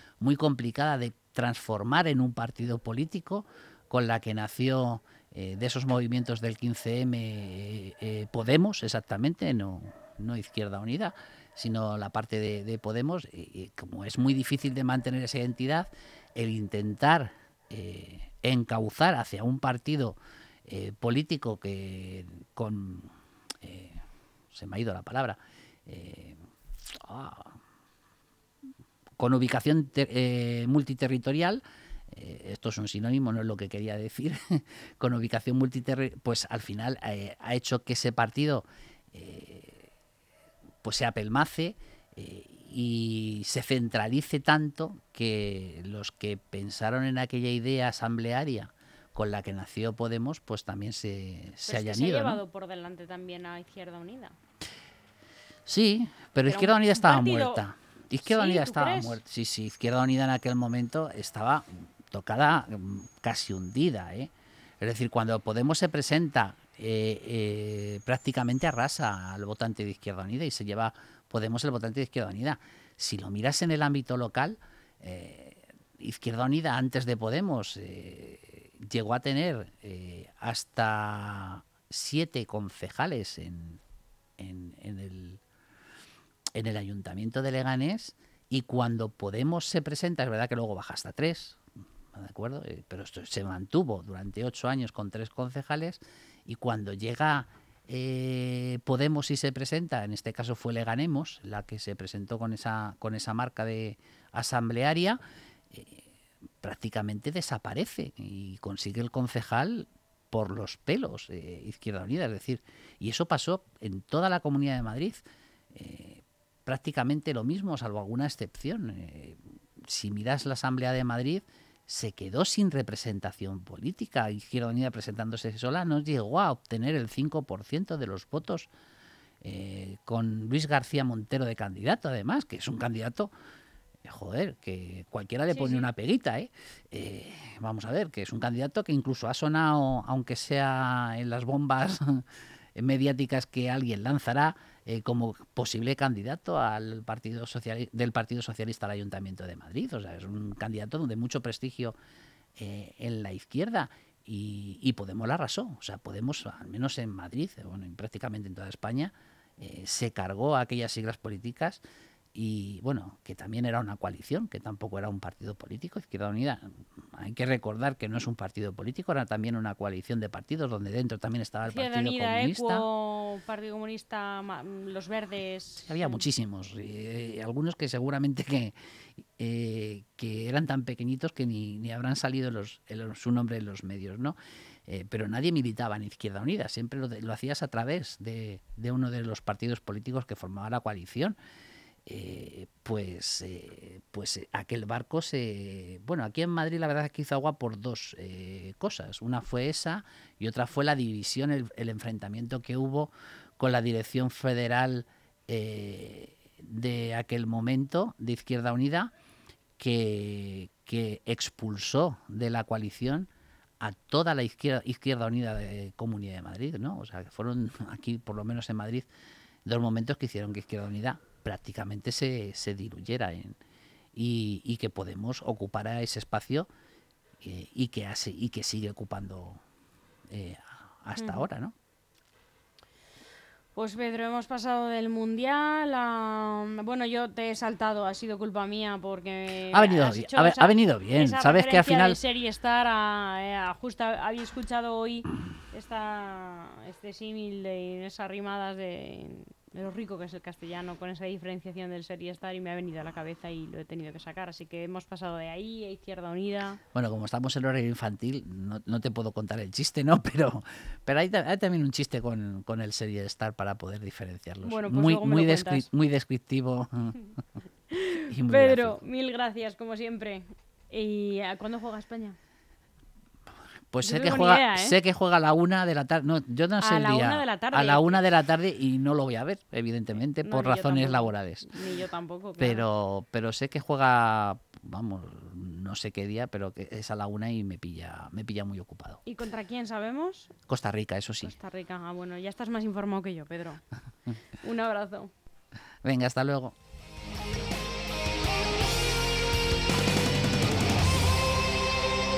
muy complicada de transformar en un partido político, con la que nació de esos movimientos del 15M Podemos, exactamente, no, no Izquierda Unida sino la parte de, Podemos, y, como es muy difícil de mantener esa identidad, el intentar eh, encauzar hacia un partido eh, político que con... Eh, se me ha ido la palabra. Ah, con ubicación multiterritorial, esto es un sinónimo, no es lo que quería decir, con ubicación multiterritorial, pues al final ha hecho que ese partido pues se apelmace eh, y se centralice tanto que los que pensaron en aquella idea asamblearia con la que nació Podemos, pues también se, se hayan se ido. ha llevado por delante también a Izquierda Unida. Sí, pero, Izquierda Unida estaba muerta. Izquierda Unida estaba muerta. Sí, sí, Izquierda Unida en aquel momento estaba tocada mm, casi hundida. ¿eh? Es decir, cuando Podemos se presenta eh, eh, prácticamente arrasa al votante de Izquierda Unida y se lleva Podemos el votante de Izquierda Unida. Si lo miras en el ámbito local, Izquierda Unida antes de Podemos llegó a tener hasta siete concejales en, en, el, en el ayuntamiento de Leganés y cuando Podemos se presenta, es verdad que luego baja hasta tres, ¿de acuerdo? Eh, pero esto se mantuvo durante ocho años con tres concejales y cuando llega eh, Podemos y se presenta, en este caso fue Leganemos, la que se presentó con esa, con esa marca de asamblearia, eh, prácticamente desaparece y consigue el concejal por los pelos Izquierda Unida, es decir, y eso pasó en toda la Comunidad de Madrid prácticamente lo mismo, salvo alguna excepción. Eh, si miras la Asamblea de Madrid, se quedó sin representación política. Izquierda Unida presentándose sola no llegó a obtener el 5% de los votos eh, con Luis García Montero de candidato, además, que es un candidato, eh, joder, que cualquiera le pone una peguita, ¿eh? Vamos a ver, que es un candidato que incluso ha sonado, aunque sea en las bombas mediáticas que alguien lanzará, eh, como posible candidato al partido del Partido Socialista al Ayuntamiento de Madrid. O sea, es un candidato de mucho prestigio eh, en la izquierda. Y, Podemos la arrasó. O sea, Podemos, al menos en Madrid, bueno, prácticamente en toda España, eh, se cargó a aquellas siglas políticas y bueno, que también era una coalición, que tampoco era un partido político. Izquierda Unida, hay que recordar que no es un partido político, era también una coalición de partidos donde dentro también estaba el Partido Comunista. Partido Comunista, los Verdes. Había muchísimos, eh, algunos que seguramente que, eh, que eran tan pequeñitos que ni, ni habrán salido los, su nombre en los medios, ¿no? Eh, pero nadie militaba en Izquierda Unida, siempre lo, lo hacías a través de, de uno de los partidos políticos que formaba la coalición. Eh, pues, eh, pues eh, aquel barco se... Bueno, aquí en Madrid la verdad es que hizo agua por dos cosas. Una fue esa y otra fue la división, el, enfrentamiento que hubo con la dirección federal de aquel momento de Izquierda Unida que, que, expulsó de la coalición a toda la izquierda, izquierda Unida de Comunidad de Madrid, ¿no? O sea, que fueron aquí, por lo menos en Madrid, dos momentos que hicieron que Izquierda Unida prácticamente se, se diluyera en, y, que Podemos ocupara ese espacio eh, y, que hace, y que sigue ocupando eh, hasta ahora, ¿no? Pues Pedro, hemos pasado del mundial a... Bueno, yo te he saltado, ha sido culpa mía porque... Ha venido, bien, ha, venido bien, sabes que al final... serie Star, a, justo había escuchado hoy esta, este símil de esas rimadas de lo rico que es el castellano con esa diferenciación del ser y estar y me ha venido a la cabeza y lo he tenido que sacar. Así que hemos pasado de ahí a Izquierda Unida. Bueno, como estamos en horario infantil, no, te puedo contar el chiste, ¿no? Pero, pero hay, también un chiste con, con el serie Star para poder diferenciarlos. Bueno, pues muy, muy, muy descriptivo. Pedro, mil gracias, como siempre. ¿Y a cuándo juega España? Pues sé que, juega, ¿eh? sé que juega a la una de la tarde. No, yo no sé a el la Una de la tarde. A la una de la tarde y no lo voy a ver, evidentemente, por razones laborales. Ni yo tampoco. Pero, pero sé que juega, vamos, no sé qué día, pero que es a la una y me pilla, me pilla muy ocupado. ¿Y contra quién sabemos? Costa Rica, eso sí. Costa Rica, ah, bueno, ya estás más informado que yo, Pedro. Un abrazo. Venga, hasta luego.